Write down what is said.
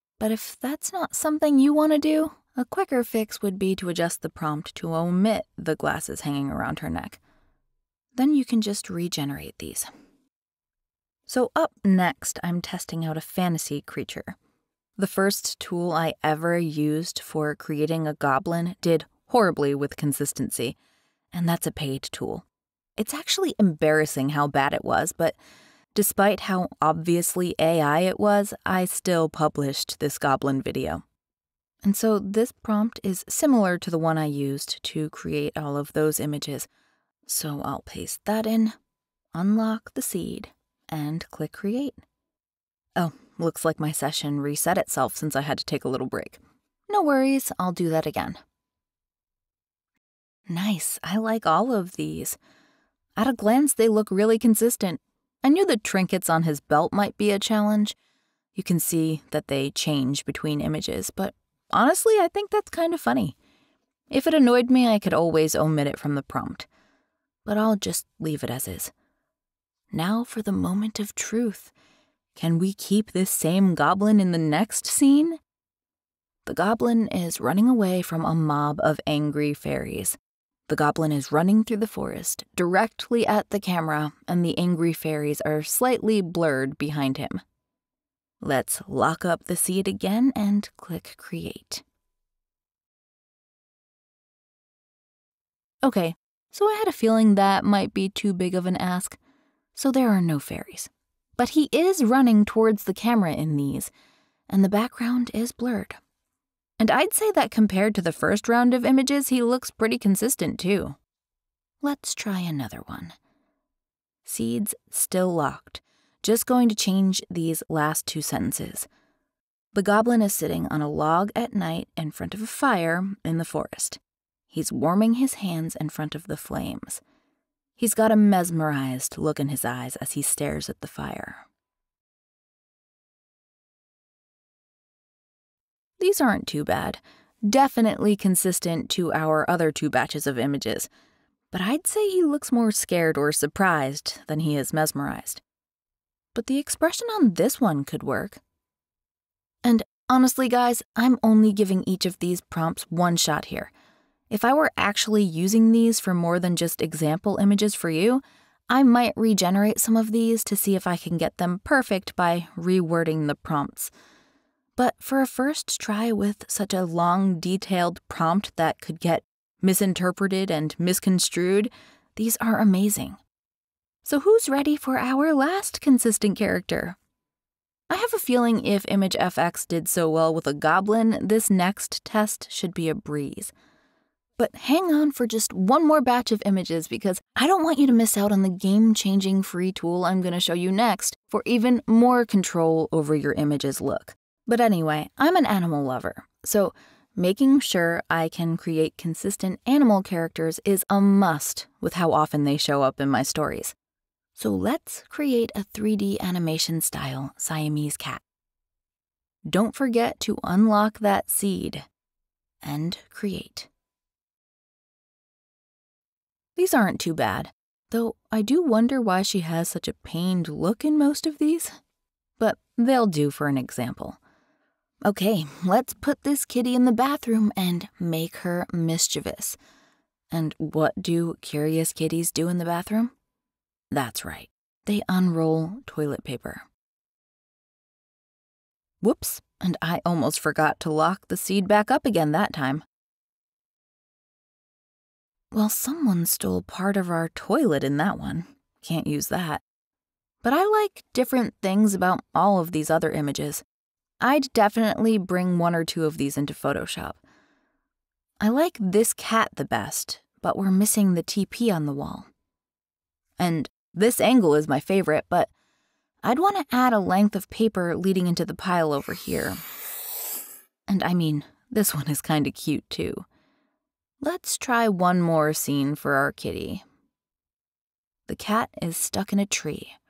but if that's not something you want to do, a quicker fix would be to adjust the prompt to omit the glasses hanging around her neck. Then you can just regenerate these. So, up next, I'm testing out a fantasy creature. The first tool I ever used for creating a goblin did horribly with consistency, and that's a paid tool. It's actually embarrassing how bad it was, but despite how obviously AI it was, I still published this goblin video. And so this prompt is similar to the one I used to create all of those images. So I'll paste that in, unlock the seed, and click create. Oh, Looks like my session reset itself since I had to take a little break. No worries, I'll do that again. Nice, I like all of these. At a glance, they look really consistent. I knew the trinkets on his belt might be a challenge. You can see that they change between images, but honestly, I think that's kind of funny. If it annoyed me, I could always omit it from the prompt. But I'll just leave it as is. Now for the moment of truth. Can we keep this same goblin in the next scene? The goblin is running away from a mob of angry fairies. The goblin is running through the forest, directly at the camera, and the angry fairies are slightly blurred behind him. Let's lock up the seed again and click Create. Okay, so I had a feeling that might be too big of an ask, so there are no fairies. But he is running towards the camera in these, and the background is blurred. And I'd say that compared to the first round of images, he looks pretty consistent too. Let's try another one. Seeds still locked. Just going to change these last two sentences. The goblin is sitting on a log at night in front of a fire in the forest. He's warming his hands in front of the flames. He's got a mesmerized look in his eyes as he stares at the fire. These aren't too bad, definitely consistent to our other two batches of images, but I'd say he looks more scared or surprised than he is mesmerized. But the expression on this one could work. And honestly, guys, I'm only giving each of these prompts one shot here. If I were actually using these for more than just example images for you, I might regenerate some of these to see if I can get them perfect by rewording the prompts. But for a first try with such a long, detailed prompt that could get misinterpreted and misconstrued, these are amazing. So, who's ready for our last consistent character? I have a feeling if ImageFX did so well with a goblin, this next test should be a breeze. But hang on for just one more batch of images because I don't want you to miss out on the game changing free tool I'm going to show you next for even more control over your images look. But anyway, I'm an animal lover, so making sure I can create consistent animal characters is a must with how often they show up in my stories. So let's create a 3D animation style Siamese cat. Don't forget to unlock that seed and create. These aren't too bad, though I do wonder why she has such a pained look in most of these. But they'll do for an example. Okay, let's put this kitty in the bathroom and make her mischievous. And what do curious kitties do in the bathroom? That's right, they unroll toilet paper. Whoops, and I almost forgot to lock the seed back up again that time. Well, someone stole part of our toilet in that one. Can't use that. But I like different things about all of these other images. I'd definitely bring one or two of these into Photoshop. I like this cat the best, but we're missing the TP on the wall. And this angle is my favorite, but I'd want to add a length of paper leading into the pile over here. And I mean, this one is kind of cute too. Let's try one more scene for our kitty. The cat is stuck in a tree.